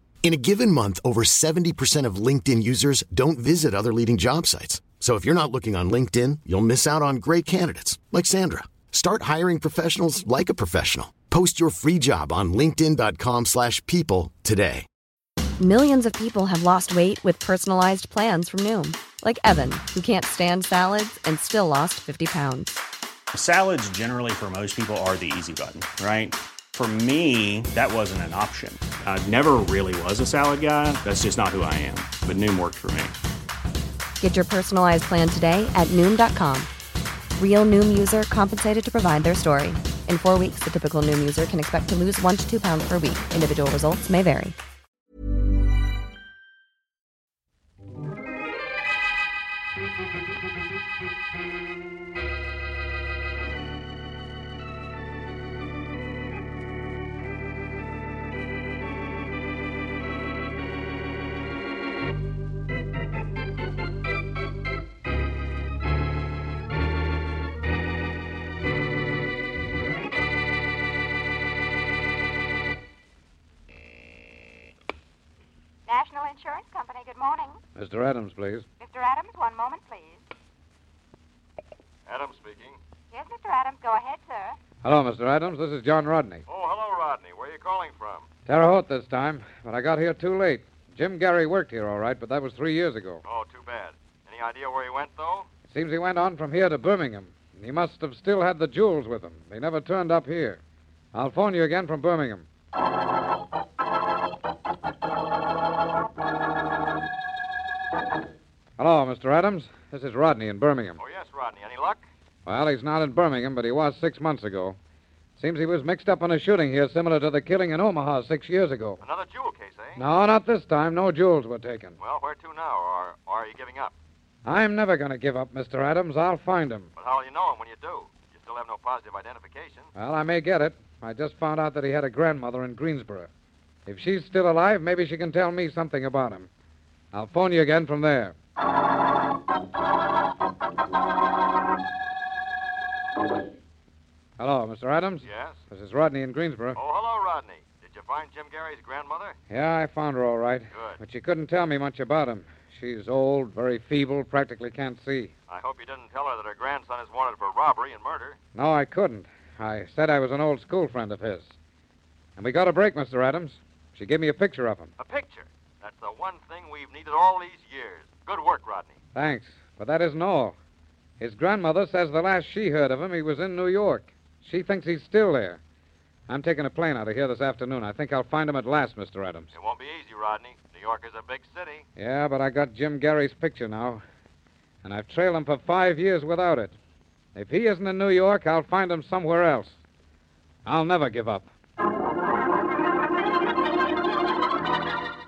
In a given month, over 70% of LinkedIn users don't visit other leading job sites. So if you're not looking on LinkedIn, you'll miss out on great candidates like Sandra. Start hiring professionals like a professional. Post your free job on linkedin.com/people slash people today. Millions of people have lost weight with personalized plans from Noom, like Evan, who can't stand salads and still lost 50 pounds. Salads, generally, for most people, are the easy button, right? For me, that wasn't an option. I never really was a salad guy. That's just not who I am. But Noom worked for me. Get your personalized plan today at Noom.com. Real Noom user compensated to provide their story. In four weeks, the typical Noom user can expect to lose one to two pounds per week. Individual results may vary. National Insurance Company, good morning. Mr. Adams, please. Mr. Adams, one moment, please. Adam speaking. Yes, Mr. Adams, go ahead, sir. Hello, Mr. Adams. This is John Rodney. Oh, hello, Rodney. Where are you calling from? Terre Haute this time, but I got here too late. Jim Gary worked here all right, but that was three years ago. Oh, too bad. Any idea where he went, though? It seems he went on from here to Birmingham. He must have still had the jewels with him. They never turned up here. I'll phone you again from Birmingham. Hello, Mr. Adams. This is Rodney in Birmingham. Oh, yes, Rodney. Any luck? Well, he's not in Birmingham, but he was six months ago. Seems he was mixed up in a shooting here similar to the killing in Omaha six years ago. Another jewel case, eh? No, not this time. No jewels were taken. Well, where to now? Or, or are you giving up? I'm never going to give up, Mr. Adams. I'll find him. But how will you know him when you do? You still have no positive identification. Well, I may get it. I just found out that he had a grandmother in Greensboro. If she's still alive, maybe she can tell me something about him. I'll phone you again from there. Hello, Mr. Adams. Yes? This is Rodney in Greensboro. Oh, hello, Rodney. Did you find Jim Gary's grandmother? Yeah, I found her all right. Good. But she couldn't tell me much about him. She's old, very feeble, practically can't see. I hope you didn't tell her that her grandson is wanted for robbery and murder. No, I couldn't. I said I was an old school friend of his. And we got a break, Mr. Adams. She gave me a picture of him. A picture. That's the one thing we've needed all these years. Good work, Rodney. Thanks, but that isn't all. His grandmother says the last she heard of him, he was in New York. She thinks he's still there. I'm taking a plane out of here this afternoon. I think I'll find him at last, Mr. Adams. It won't be easy, Rodney. New York is a big city. Yeah, but I got Jim Gary's picture now, and I've trailed him for five years without it. If he isn't in New York, I'll find him somewhere else. I'll never give up.